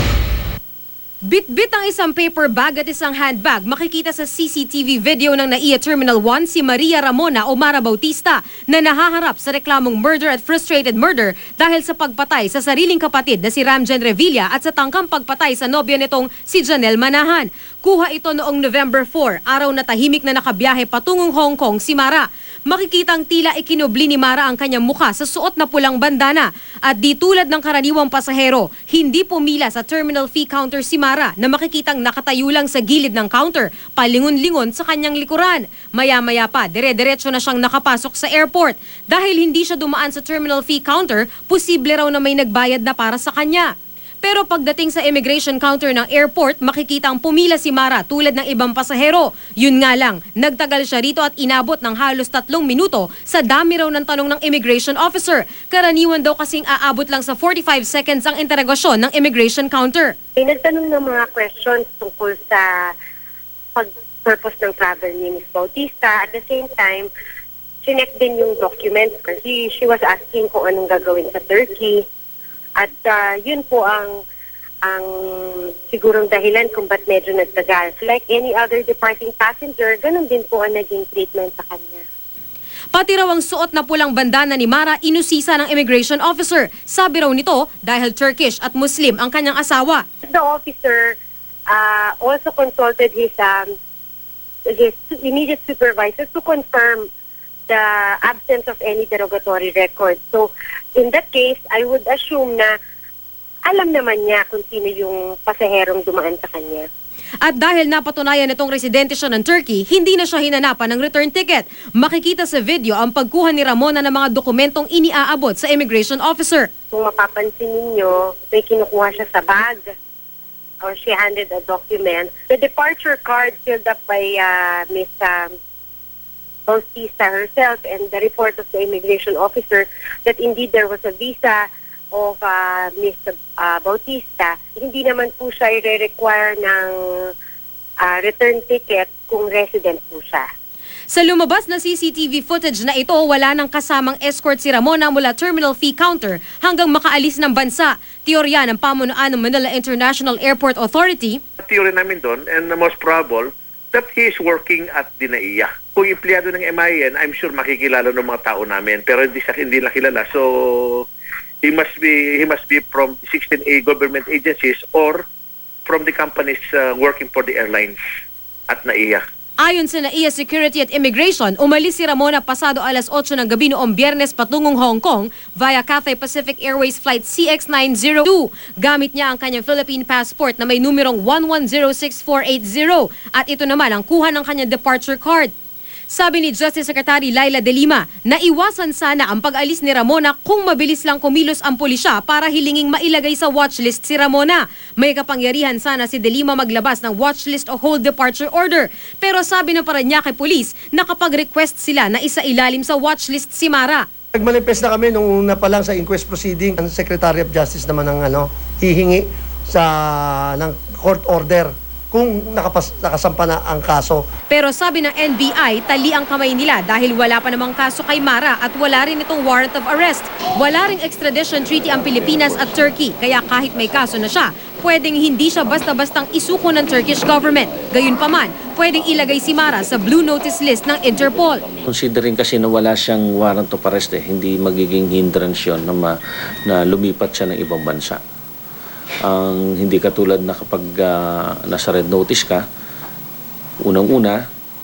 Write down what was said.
Bit-bit ang isang paper bag at isang handbag makikita sa CCTV video ng NAIA Terminal 1 si Maria Ramona o Mara Bautista na nahaharap sa reklamong murder at frustrated murder dahil sa pagpatay sa sariling kapatid na si Ramjan Revilla at sa tangkang pagpatay sa nobya nitong si Janelle Manahan. Kuha ito noong November 4, araw na tahimik na nakabiyahe patungong Hong Kong si Mara. Makikitang tila ikinubli ni Mara ang kanyang mukha sa suot na pulang bandana at di tulad ng karaniwang pasahero, hindi pumila sa terminal fee counter si Mara na makikitang nakatayo lang sa gilid ng counter, palingon-lingon sa kanyang likuran. Maya-maya pa, dire-diretso na siyang nakapasok sa airport. Dahil hindi siya dumaan sa terminal fee counter, posible raw na may nagbayad na para sa kanya. Pero pagdating sa immigration counter ng airport, makikita ang pumila si Mara tulad ng ibang pasahero. Yun nga lang, nagtagal siya rito at inabot ng halos tatlong minuto sa dami raw ng tanong ng immigration officer. Karaniwan daw kasing aabot lang sa 45 seconds ang interogasyon ng immigration counter. May nagtanong ng mga questions tungkol sa pag-purpose ng travel ni Ms. Bautista. At the same time, chinek din yung documents kasi she was asking kung anong gagawin sa Turkey. At ah, yun po ang ang sigurong dahilan kung ba't medyo nagtagal. Like any other departing passenger, ganun din po ang naging treatment sa kanya. Pati raw ang suot na pulang bandana ni Mara inusisa ng immigration officer. Sabi raw nito dahil Turkish at Muslim ang kanyang asawa. The officer uh, also consulted his um, his immediate supervisor to confirm the absence of any derogatory record. So, in that case, I would assume na alam naman niya kung sino yung pasaherong dumaan sa kanya. At dahil napatunayan nitong residente siya ng Turkey, hindi na siya hinanapan ng return ticket. Makikita sa video ang pagkuha ni Ramona ng mga dokumentong iniaabot sa immigration officer. Kung mapapansin ninyo, may kinukuha siya sa bag or she handed a document. The departure card filled up by uh, Ms. Um, Bautista herself and the report of the immigration officer that indeed there was a visa of uh, Ms. Uh, Bautista. Hindi naman po siya i-require ng uh, return ticket kung resident po siya. Sa lumabas na CCTV footage na ito, wala nang kasamang escort si Ramona mula terminal fee counter hanggang makaalis ng bansa. Teorya ng pamunuan ng Manila International Airport Authority, theory namin doon and the most probable that he is working at Dinaiya. Kung empleyado ng MIN, I'm sure makikilala ng mga tao namin pero hindi siya hindi lang kilala. So he must be he must be from 16A government agencies or from the companies uh, working for the airlines at NAIA. Ayon sa NAIA Security at Immigration, umalis si Ramona pasado alas 8 ng gabi noong biyernes patungong Hong Kong via Cathay Pacific Airways Flight CX902. Gamit niya ang kanyang Philippine passport na may numerong 1106480 at ito naman ang kuha ng kanyang departure card. Sabi ni Justice Secretary Laila De Lima, naiwasan sana ang pag-alis ni Ramona kung mabilis lang kumilos ang pulisya para hilinging mailagay sa watchlist si Ramona. May kapangyarihan sana si De Lima maglabas ng watchlist o hold departure order. Pero sabi ng Paranaque Police, nakapag-request sila na isa ilalim sa watchlist si Mara. Nagmanifest na kami nung una pa lang sa inquest proceeding. Ang Secretary of Justice naman ang ano, hihingi sa ng court order kung nakapas, nakasampa na ang kaso. Pero sabi ng NBI, tali ang kamay nila dahil wala pa namang kaso kay Mara at wala rin itong warrant of arrest. Wala ring extradition treaty ang Pilipinas at Turkey, kaya kahit may kaso na siya, pwedeng hindi siya basta-bastang isuko ng Turkish government. Gayunpaman, pwedeng ilagay si Mara sa blue notice list ng Interpol. Considering kasi na wala siyang warrant of arrest eh, hindi magiging hindrance yun na, ma, na lumipat siya ng ibang bansa. Ang hindi katulad na kapag ah, nasa red notice ka, unang-una,